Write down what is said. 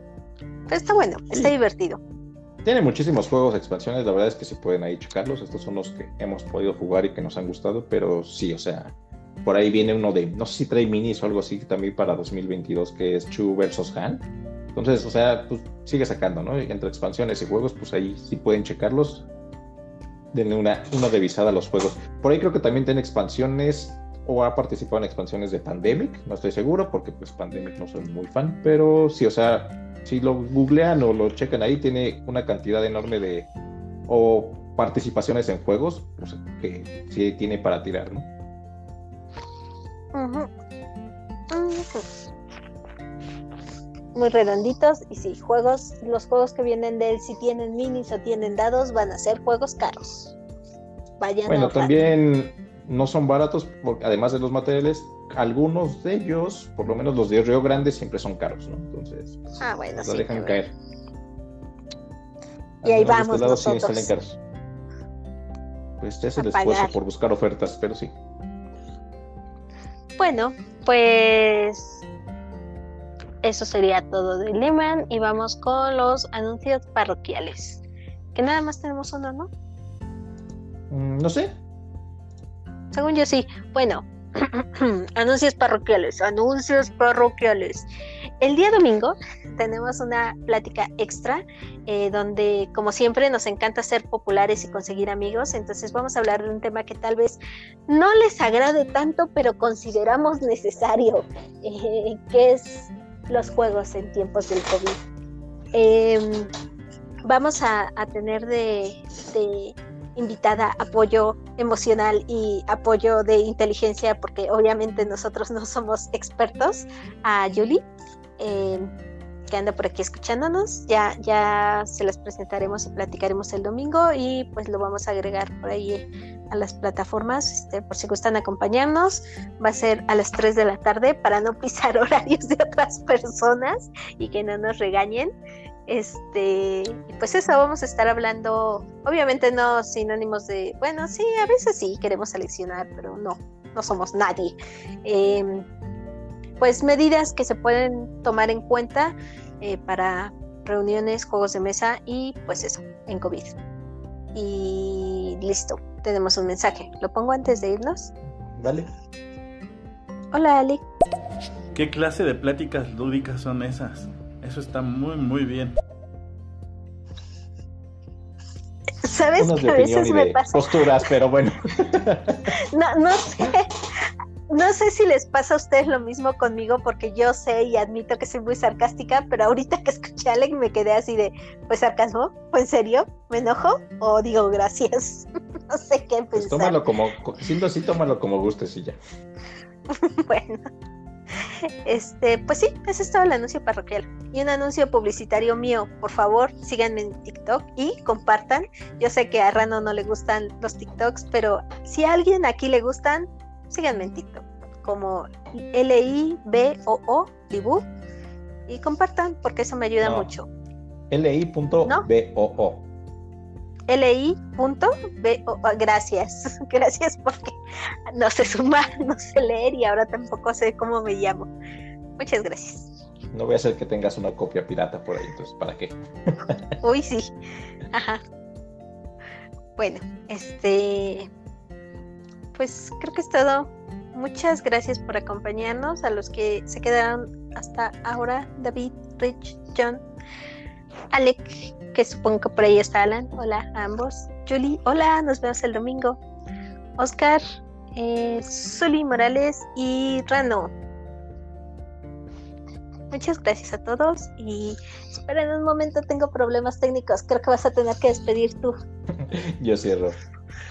Pero está bueno, está divertido. Tiene muchísimos juegos, expansiones, la verdad es que se pueden ahí checarlos, estos son los que hemos podido jugar y que nos han gustado, pero sí, o sea, por ahí viene uno de, no sé si trae minis o algo así también para 2022, que es Chu versus Han. Entonces, o sea, pues sigue sacando, ¿no? Entre expansiones y juegos, pues ahí sí pueden checarlos denle una, una revisada a los juegos. Por ahí creo que también tiene expansiones o ha participado en expansiones de Pandemic, no estoy seguro porque pues Pandemic no soy muy fan, pero sí, o sea, si lo googlean o lo checan ahí, tiene una cantidad enorme de o participaciones en juegos pues, que sí tiene para tirar, ¿no? Muy redonditos y si juegos, los juegos que vienen de él si tienen minis o tienen dados van a ser juegos caros. Vayan bueno, también no son baratos porque además de los materiales, algunos de ellos, por lo menos los de Río Grande siempre son caros, ¿no? Entonces, pues, ah, bueno, sí, dejan caer. Y ahí este vamos nosotros. Sí caros. Pues es el esfuerzo por buscar ofertas, pero sí. Bueno, pues eso sería todo de Lehman y vamos con los anuncios parroquiales. Que nada más tenemos uno, ¿no? Mm, no sé. Según yo sí. Bueno, anuncios parroquiales, anuncios parroquiales. El día domingo tenemos una plática extra eh, donde, como siempre, nos encanta ser populares y conseguir amigos. Entonces vamos a hablar de un tema que tal vez no les agrade tanto, pero consideramos necesario, eh, que es los juegos en tiempos del COVID. Em, vamos a, tener de, invitada apoyo emocional y apoyo de inteligencia, porque obviamente nosotros no somos expertos, a Julie. Em, que anda por aquí escuchándonos. Ya, ya se las presentaremos y platicaremos el domingo y pues lo vamos a agregar por ahí a las plataformas, este, por si gustan acompañarnos. Va a ser a las 3 de la tarde para no pisar horarios de otras personas y que no nos regañen. Este, pues eso, vamos a estar hablando, obviamente no sinónimos de, bueno, sí, a veces sí queremos seleccionar, pero no, no somos nadie. Em, pues medidas que se pueden tomar en cuenta eh, para reuniones, juegos de mesa y pues eso, en COVID. Y listo, tenemos un mensaje. ¿Lo pongo antes de irnos? Dale. Hola, Ali. ¿Qué clase de pláticas lúdicas son esas? Eso está muy, muy bien. ¿Sabes que de a veces y me pasa? posturas, pero bueno. No, no sé. No sé si les pasa a ustedes lo mismo conmigo, porque yo sé y admito que soy muy sarcástica, pero ahorita que escuché a Alec me quedé así de, pues sarcasmo, ¿fue en serio? ¿Me enojo? ¿O digo gracias? No sé qué Pues pensar. tómalo como, siendo así, tómalo como gustes y ya. Bueno, este, pues sí, ese es todo el anuncio parroquial. Y un anuncio publicitario mío, por favor, síganme en TikTok y compartan. Yo sé que a Rano no le gustan los TikToks, pero si a alguien aquí le gustan, síganme en TikTok como L-I-B-O-O, Libu, y compartan porque eso me ayuda No. mucho. li.boo. L-I.B-O, gracias, gracias porque no sé sumar, no sé leer y ahora tampoco sé cómo me llamo. Muchas gracias. No voy a hacer que tengas una copia pirata por ahí, entonces, ¿para qué? Uy, sí. Ajá. Bueno, este. Pues creo que es todo. Muchas gracias por acompañarnos. A los que se quedaron hasta ahora: David, Rich, John, Alec, que supongo que por ahí está Alan. Hola a ambos. Julie, hola, nos vemos el domingo. Oscar, eh, Morales y Rano. Muchas gracias a todos y esperen un momento, tengo problemas técnicos. Creo que vas a tener que despedir tú. Yo cierro.